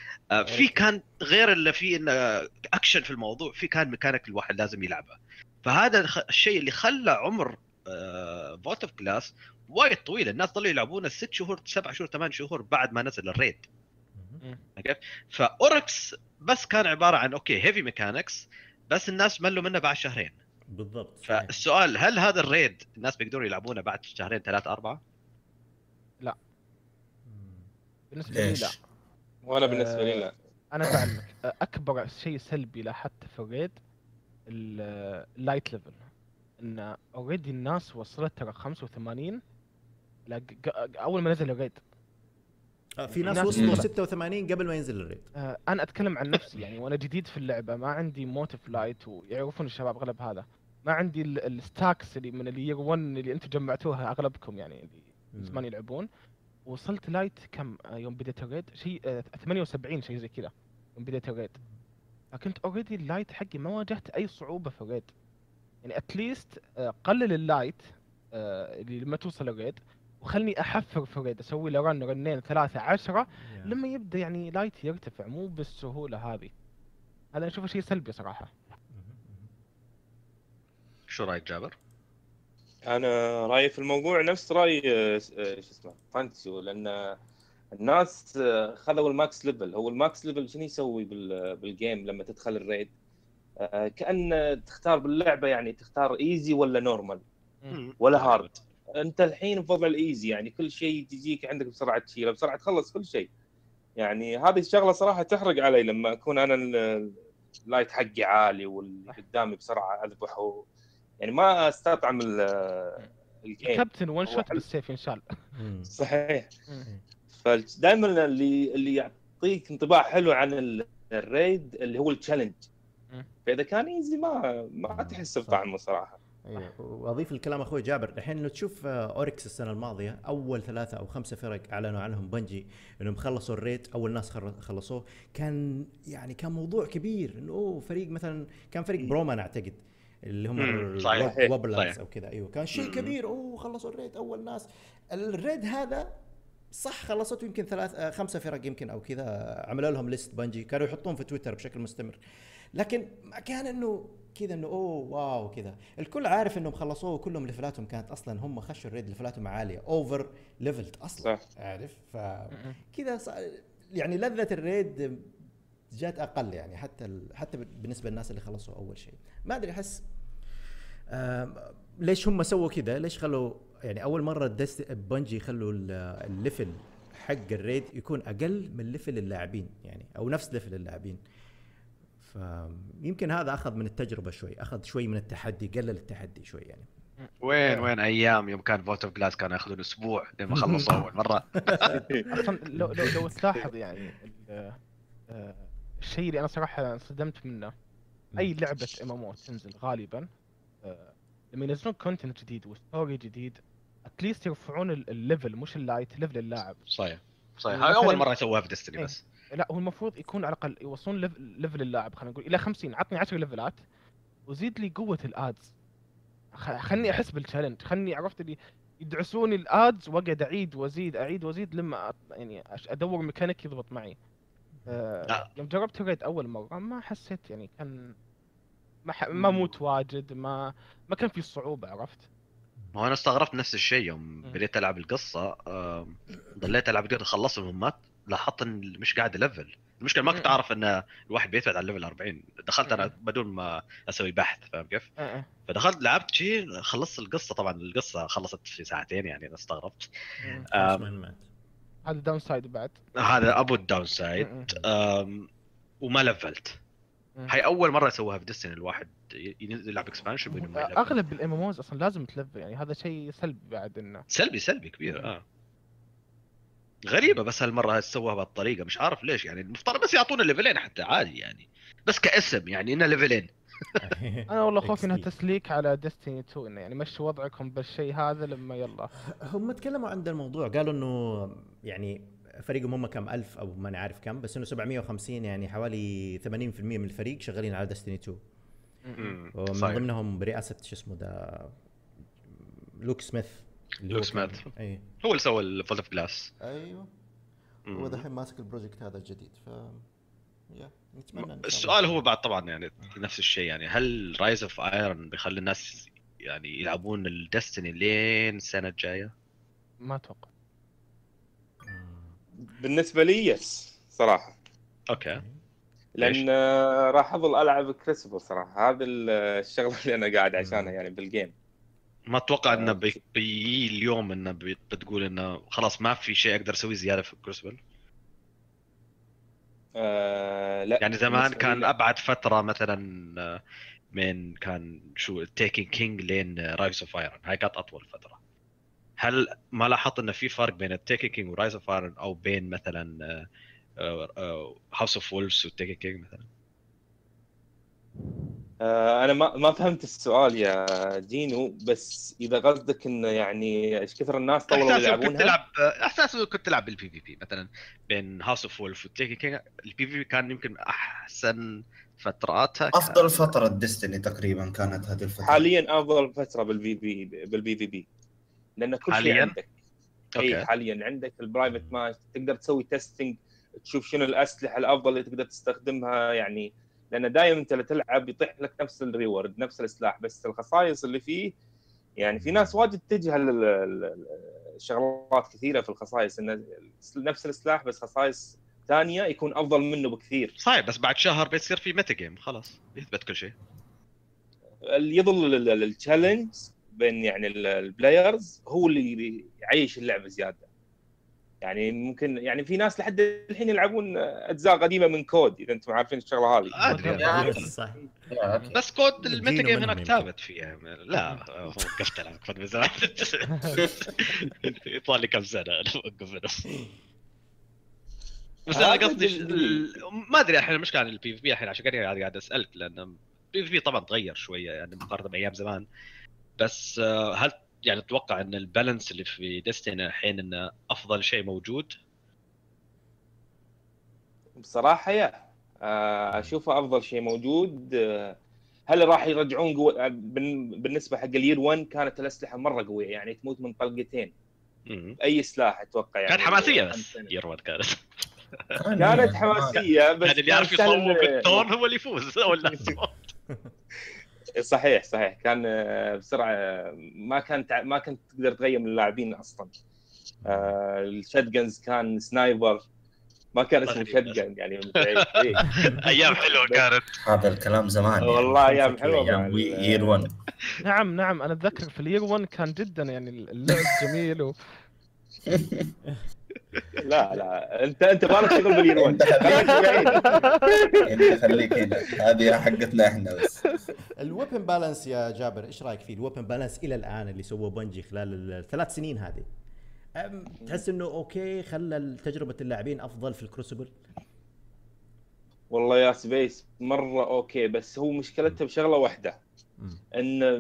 آه، في كان غير اللي في إنه اكشن في الموضوع في كان ميكانيك الواحد لازم يلعبه. فهذا الشيء اللي خلى عمر فوت أوف كلاس وايد طويل. الناس ضلوا يلعبونه ست شهور سبع شهور ثمان شهور بعد ما نزل الريد. كيف؟ فأوركس بس كان عبارة عن أوكي هيفي ميكانكس بس الناس ملوا منه بعد شهرين بالضبط. فالسؤال هل هذا الريد الناس بيقدروا يلعبونه بعد شهرين ثلاثة أربعة؟ مم. بالنسبة لي لا ليش؟ وأنا بالنسبة لي لا أنا بعلمك أكبر شيء سلبي لاحظته في الريد ال- اللايت ليفل إن اوريدي الناس وصلت ترى 85 لا ق- ق- أول ما نزل الريد آه، في ناس الناس وصلوا طلع. 86 قبل ما ينزل الريد. آه، أنا أتكلم عن نفسي يعني وأنا جديد في اللعبة ما عندي موتيف لايت ويعرفون الشباب أغلب هذا. ما عندي ال- الستاكس اللي من اليير 1 اللي أنتم جمعتوها أغلبكم يعني اللي. زمان يلعبون. وصلت لايت كم؟ آه، يوم بديت الريد. شيء آه، 78 شيء زي كذا يوم بديت الريد. فكنت اوريدي اللايت حقي ما واجهت أي صعوبة في الريد. يعني اتليست قلل اللايت آه، اللي لما توصل الريد. وخلني احفر في الريد أسوي له رن رنين ثلاثة عشرة يا. لما يبدأ يعني لايت يرتفع مو بالسهولة هذه. هذا أشوفه شيء سلبي صراحة. شو رأيك جابر؟ أنا رأيي في الموضوع نفس رأي آه، آه، شو اسمه فانتسيو لأن الناس آه، خذوا الماكس ليفل. هو الماكس ليفل شنو يسوي بال- بالجيم لما تدخل الريد؟ كأن تختار باللعبة يعني تختار ايزي ولا نورمال ولا هارد انت الحين في وضع الايزي يعني كل شيء تجيك عندك بسرعة تشيله بسرعة تخلص كل شيء. يعني هذه الشغلة صراحة تحرق علي لما أكون أنا ال- اللايت حقي عالي واللي قدامي بسرعة اذبحه يعني ما أستطعم ال- الجيم كابتن ون شوت. بالسيف ينشال. صحيح. فدائما اللي اللي يعطيك انطباع حلو عن ال- الريد اللي هو التشالنج. فإذا كان ايزي ما ما تحس بطعمه صراحة. أيوه وأضيف الكلام أخوي جابر. الحين لو تشوف آه، اوركس السنة الماضية أول ثلاثة أو خمسة فرق أعلنوا عنهم بنجي إنهم خلصوا الريت أول ناس خلصوه. كان يعني كان موضوع كبير إنه فريق مثلا كان فريق برومان أعتقد اللي هم صحيح. صحيح. أو كذا. أيوه كان شيء. كبير. أوه خلصوا الريد أول ناس. الريد هذا صح خلصته يمكن ثلاث آه، خمسة فرق يمكن أو كذا عملوا لهم ليست بنجي. كانوا يحطون في تويتر بشكل مستمر. لكن ما كان إنه كذا إنه أوه واو كذا. الكل عارف إنهم خلصوه وكلهم ليفلاتهم كانت أصلا هم خشوا الريد ليفلاتهم عالية اوفر ليفلد أصلا صح. عارف. فكذا ص- يعني لذة الريد جات أقل يعني حتى ال... حتى بالنسبة للناس اللي خلصوا أول شيء. ما أدري أحس آم، ليش هم سووا كذا؟ ليش خلوا يعني أول مرة دست بنجي يخلوا ال- الليفل حق الريد يكون أقل من ليفل اللاعبين يعني أو نفس ليفل اللاعبين. فيمكن هذا أخذ من التجربة شوي أخذ شوي من التحدي قلل التحدي شوي يعني. وين وين؟ أيام يوم كان فوت اوف جلاس كانوا يأخذون أسبوع لما خلصوا أول مرة. أصلا لو لو, لو تلاحظ يعني آه، الشيء اللي أنا صراحة انصدمت منه أي لعبة ام ام أو تنزل غالبا آه، لما ينزلون كونتنت جديد وستوري جديد اتليست يرفعون ال- الليفل مش اللايت ليفل اللاعب. صحيح صحيح. مثلاً- هاي أول مرة يسووها في ديستني إيه. بس. لا هو المفروض يكون على الأقل يوصلون ليف- ليفل اللاعب خلينا نقول إلى 50 عطني 10 ليفلات وزيد لي قوة الأدز. خلني أحس بالتشالنج خلني عرفت اللي يدعسوني الأدز وأقعد أعيد وأزيد أعيد وأزيد لما يعني أدور ميكانيك يضبط معي. آه،. يوم جربت ريد أول مرة ما حسيت يعني كان ما ح... ما موت واجد ما ما كان في صعوبة عرفت؟ ما هو أنا استغربت نفس الشيء يوم. بديت ألعب القصة ضليت ألعب بديت اخلص المهمات لاحظت إن مش قاعد ليفل المشكلة ما كنت. أعرف إن الواحد بيثبت على الليفل 40 دخلت أنا. بدون ما أسوي بحث فاهم كيف؟ فدخلت لعبت شيء خلصت القصة. طبعا القصة خلصت في ساعتين يعني أنا استغربت. هذا داون سايد بعد. هذا أبو الداون سايد وما لفلت. هاي أول مرة يسووها في ديستني الواحد ي- يلعب اكسبانشن بدون ما يلفل. اغلب الام ام اوز أصلا لازم تلفل يعني هذا شيء سلبي بعد إنه. سلبي سلبي كبير آه. غريبة بس هالمرة سووها بهالطريقة مش عارف ليش يعني المفترض بس يعطونا ليفلين حتى عادي يعني بس كاسم يعني إنه ليفلين أنا والله خوفي إنها. تسليك على ديستني 2 إنه يعني مشوا وضعكم بالشيء هذا لما يلا هم تكلموا عن الموضوع قالوا إنه يعني فريقهم هم كم ألف أو ماني عارف كم بس إنه 750 يعني حوالي 80% من الفريق شغالين على دستني 2 ومن. ضمنهم برئاسة شو اسمه ده لوك سميث لوك سميث. أي. هو اللي سوى الفولت اوف جلاس أيوه. هو دحين ماسك البروجكت هذا الجديد ف يا نتمنى. السؤال هو بعد طبعا يعني نفس الشيء يعني هل رايز اوف ايرون بيخلي الناس يعني يلعبون الدستني لين السنة الجاية؟ ما أتوقع. بالنسبة لي يس صراحة. أوكي. لأن راح أظل ألعب كريسبل صراحة. هذا ال- الشغلة اللي أنا قاعد عشانها يعني بالجيم ما أتوقع إنه بي- بيجي اليوم إنه بتقول إنه خلاص ما في شيء أقدر اسويه زيادة في كروسبل. آه لا يعني زمان كان لا. أبعد فترة مثلا آه، من كان شو تيكينج كينج لين رايز اوف ايرون هاي كانت أطول فترة. هل ما لاحظت إنه في فرق بين التيكينج كينج ورايز اوف ايرون أو بين مثلا هاوس اوف وولفز والتيكينج كينج مثلا؟ أنا ما ما فهمت السؤال يا جينو بس إذا قصدك إنه يعني إيش كثر الناس طولوا احساس كنت يلعبونها؟ تلعب احساس كنت تلعب بالبي في بي مثلا بين هاوس اوف وولف والتيكينج كينج البي في بي كان يمكن أحسن فتراتها كان- أفضل فترة ديستني تقريبا كانت هذه الفترة. حاليا أفضل فترة بالبي بي بالبي في بي لأن كل شيء حالياً؟ عندك. أوكي. حاليا عندك البرايفت ماتش تقدر تسوي تيستنج تشوف شنو الأسلحة الأفضل اللي تقدر تستخدمها يعني لأن دائما أنت تلعب يطيح لك نفس الريورد نفس السلاح بس الخصائص اللي فيه يعني في ناس واجد تجهل ال- ال- الشغلات كثيرة في الخصائص. إنه نفس السلاح بس خصائص ثانية يكون أفضل منه بكثير. صحيح بس بعد شهر بيصير في ميتا جيم خلاص يثبت كل شيء. اللي يظل ال- ال- التشالنج بين يعني ال- البلايرز هو اللي يعيش اللعبة زيادة. يعني ممكن يعني في ناس لحد الحين يلعبون أجزاء قديمة من كود إذا أنتم عارفين الشغلة هذه. أدري. يعني- يا، أوكي. بس كود الميتا جيم هناك. ثابت فيها لا وقفت ألعب كود من زمان. يطلع لي كم سنة أنا بس أنا هذا قصدي ما أدري الحين المشكلة عن البي في بي الحين عشان كذا قاعد أسألك لأن البي في بي طبعا تغير شوية يعني مقارنة بأيام زمان. بس آه، هل يعني تتوقع إن البالانس اللي في ديستني الحين إنه أفضل شيء موجود؟ بصراحة يا آه، أشوفه أفضل شيء موجود آه، هل راح يرجعون قوة بالن- بالنسبة حق الير 1 كانت الأسلحة مرة قوية يعني تموت من طلقتين. أي سلاح أتوقع يعني كانت حماسية بس سنين. يروان كانت كانت حماسية بس يعني اللي يعرف يصوب التون هو اللي يفوز ولا صحيح صحيح كان آه، بسرعة ما كانت ما كنت تقدر تغير من اللاعبين أصلا آه، الشتجنز كان سنايبر ما كان اسمه. شتجن يعني. إيه. أيام حلوة كانت هذا الكلام زمان يعني. والله أيام حلوة يير 1 نعم نعم أنا أتذكر في الير 1 كان جدا يعني اللعب جميل و... لا لا. انت انت مالك شغل باليرون انت خليك انت خليك هنا. هذه حقتنا إحنا بس. الويبن بالانس يا جابر إيش رأيك فيه؟ الويبن بالانس إلى الآن اللي سووه بنجي خلال الثلاث سنين هذه. تحس إنه أوكي خلى تجربة اللاعبين أفضل في الكروسبل؟ والله يا سبيس مرة أوكي بس هو مشكلتها بشغلة واحدة. إن